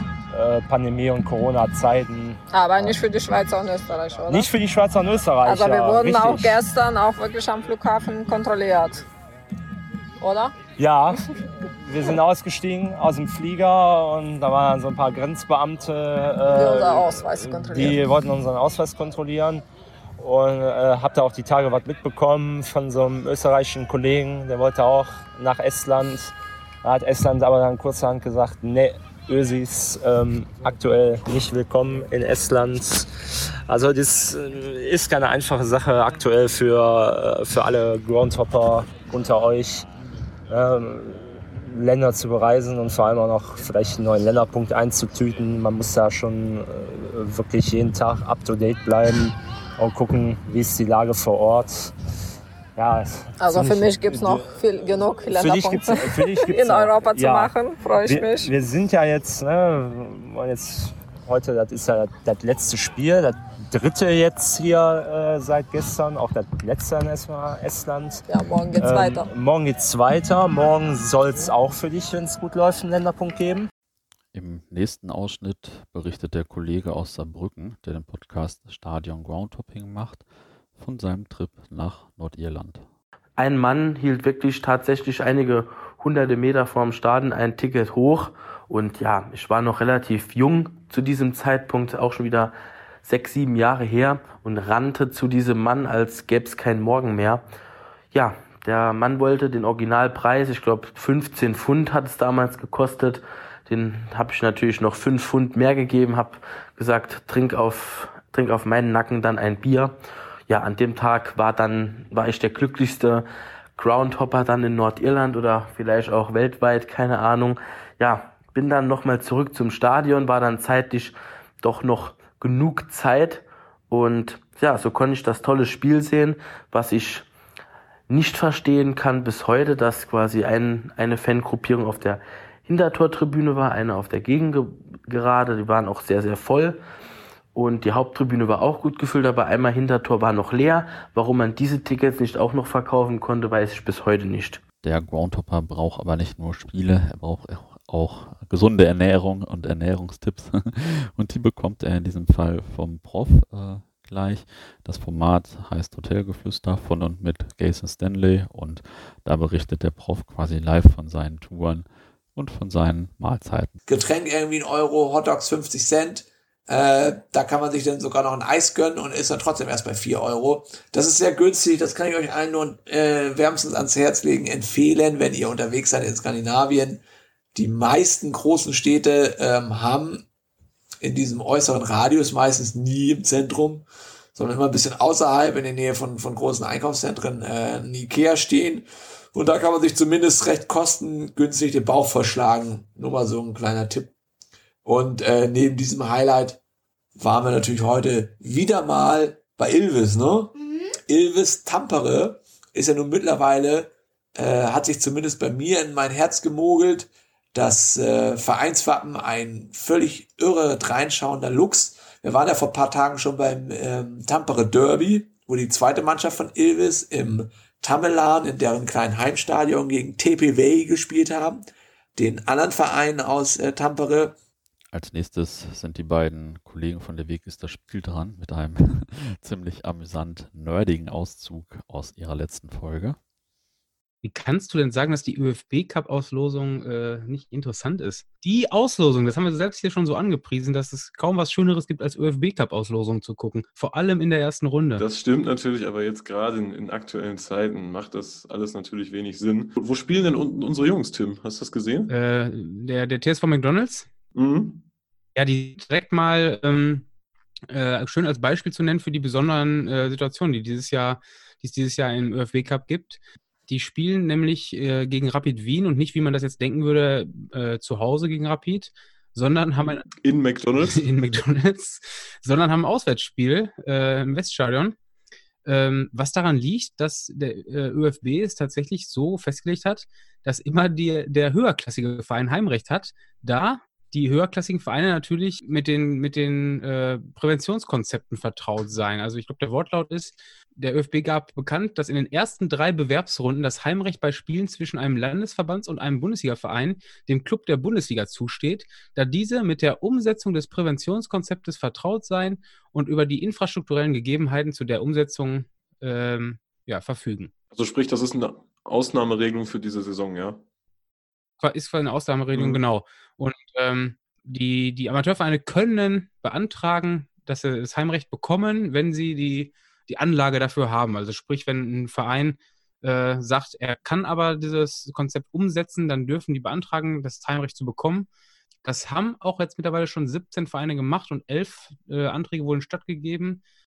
äh, Pandemie- und Corona-Zeiten. Aber nicht für die Schweizer und Österreicher, oder? Nicht für die Schweizer und Österreicher. Also wir wurden richtig. auch gestern auch wirklich am Flughafen kontrolliert, oder? Ja, wir sind ausgestiegen aus dem Flieger und da waren so ein paar Grenzbeamte, äh, die, die wollten unseren Ausweis kontrollieren und äh, habe da auch die Tage was mitbekommen von so einem österreichischen Kollegen, der wollte auch nach Estland. Da hat Estland aber dann kurzerhand gesagt, nee, Ösis ähm, aktuell nicht willkommen in Estland. Also das äh, ist keine einfache Sache aktuell für, äh, für alle Groundhopper unter euch. Ähm, Länder zu bereisen und vor allem auch noch vielleicht einen neuen Länderpunkt einzutüten. Man muss da schon äh, wirklich jeden Tag up to date bleiben und gucken, wie ist die Lage vor Ort. Ja, also für mich gibt es noch viel, genug Länderpunkte in Europa zu ja, machen, freue ich wir, mich. Wir sind ja jetzt, ne, jetzt heute, das ist ja das letzte Spiel, das dritte jetzt hier äh, seit gestern, auch das letzte erstmal Estland. Ja, morgen geht's ähm, weiter. Morgen geht's weiter, morgen soll es auch für dich, wenn es gut läuft, einen Länderpunkt geben. Im nächsten Ausschnitt berichtet der Kollege aus Saarbrücken, der den Podcast Stadion Groundhopping macht, von seinem Trip nach Nordirland. Ein Mann hielt wirklich tatsächlich einige hunderte Meter vorm Stadion ein Ticket hoch und ja, ich war noch relativ jung zu diesem Zeitpunkt, auch schon wieder sechs, sieben Jahre her und rannte zu diesem Mann, als gäbe es keinen Morgen mehr. Ja, Der Mann wollte den Originalpreis, ich glaube 15 Pfund hat es damals gekostet. Den habe ich natürlich noch 5 Pfund mehr gegeben, habe gesagt, trink auf, trink auf meinen Nacken dann ein Bier. Ja, an dem Tag war dann, war ich der glücklichste Groundhopper dann in Nordirland oder vielleicht auch weltweit, keine Ahnung. Ja, bin dann nochmal zurück zum Stadion, war dann zeitlich doch noch genug Zeit und ja, so konnte ich das tolle Spiel sehen, was ich nicht verstehen kann bis heute, dass quasi ein, eine Fangruppierung auf der Hintertortribüne war, eine auf der Gegengerade, die waren auch sehr, sehr voll. Und die Haupttribüne war auch gut gefüllt, aber einmal Hintertor war noch leer. Warum man diese Tickets nicht auch noch verkaufen konnte, weiß ich bis heute nicht. Der Groundhopper braucht aber nicht nur Spiele, er braucht auch gesunde Ernährung und Ernährungstipps. und die bekommt er in diesem Fall vom Prof äh, gleich. Das Format heißt Hotelgeflüster von und mit Jason Stanley und da berichtet der Prof quasi live von seinen Touren und von seinen Mahlzeiten. Getränk irgendwie ein Euro, Hotdogs 50 Cent äh, da kann man sich dann sogar noch ein Eis gönnen und ist dann trotzdem erst bei 4 Euro. Das ist sehr günstig, das kann ich euch allen nur äh, wärmstens ans Herz legen, empfehlen, wenn ihr unterwegs seid in Skandinavien. Die meisten großen Städte ähm, haben in diesem äußeren Radius meistens nie im Zentrum, sondern immer ein bisschen außerhalb in der Nähe von, von großen Einkaufszentren äh, ein Ikea stehen. Und da kann man sich zumindest recht kostengünstig den Bauch verschlagen. Nur mal so ein kleiner Tipp und äh, neben diesem Highlight waren wir natürlich heute wieder mal bei Ilvis, ne? Mhm. Ilvis Tampere ist ja nun mittlerweile, äh, hat sich zumindest bei mir in mein Herz gemogelt. Das äh, Vereinswappen ein völlig irre reinschauender Lux. Wir waren ja vor paar Tagen schon beim ähm, Tampere Derby, wo die zweite Mannschaft von Ilvis im Tamelan in deren kleinen Heimstadion gegen TPW gespielt haben. Den anderen Verein aus äh, Tampere als nächstes sind die beiden Kollegen von Der Weg ist das Spiel dran mit einem ziemlich amüsant nerdigen Auszug aus ihrer letzten Folge. Wie kannst du denn sagen, dass die ÖFB-Cup-Auslosung äh, nicht interessant ist? Die Auslosung, das haben wir selbst hier schon so angepriesen, dass es kaum was Schöneres gibt, als ÖFB-Cup-Auslosung zu gucken. Vor allem in der ersten Runde. Das stimmt natürlich, aber jetzt gerade in, in, aktuellen Zeiten macht das alles natürlich wenig Sinn. Wo spielen denn unten unsere Jungs, Tim? Hast du das gesehen? Äh, der, der TSV McDonalds? Mhm. Ja, die direkt mal ähm, äh, schön als Beispiel zu nennen für die besonderen äh, Situationen, die dieses Jahr, die es dieses Jahr im ÖFW Cup gibt. Die spielen nämlich äh, gegen Rapid Wien und nicht, wie man das jetzt denken würde, äh, zu Hause gegen Rapid, sondern haben ein in McDonald's, in McDonald's, sondern haben ein Auswärtsspiel äh, im Weststadion. Ähm, was daran liegt, dass der äh, ÖFB es tatsächlich so festgelegt hat, dass immer die, der höherklassige Verein Heimrecht hat, da die höherklassigen Vereine natürlich mit den, mit den äh, Präventionskonzepten vertraut sein. Also ich glaube, der Wortlaut ist, der ÖFB gab bekannt, dass in den ersten drei Bewerbsrunden das Heimrecht bei Spielen zwischen einem Landesverbands- und einem Bundesligaverein dem Club der Bundesliga zusteht, da diese mit der Umsetzung des Präventionskonzeptes vertraut seien und über die infrastrukturellen Gegebenheiten zu der Umsetzung ähm, ja, verfügen. Also sprich, das ist eine Ausnahmeregelung für diese Saison, ja? Ist quasi eine Ausnahmeregelung, mhm. genau. Und ähm, die, die Amateurvereine können beantragen, dass sie das Heimrecht bekommen, wenn sie die, die Anlage dafür haben. Also sprich, wenn ein Verein äh, sagt, er kann aber dieses Konzept umsetzen, dann dürfen die beantragen, das Heimrecht zu bekommen. Das haben auch jetzt mittlerweile schon 17 Vereine gemacht und elf äh, Anträge wurden stattgegeben.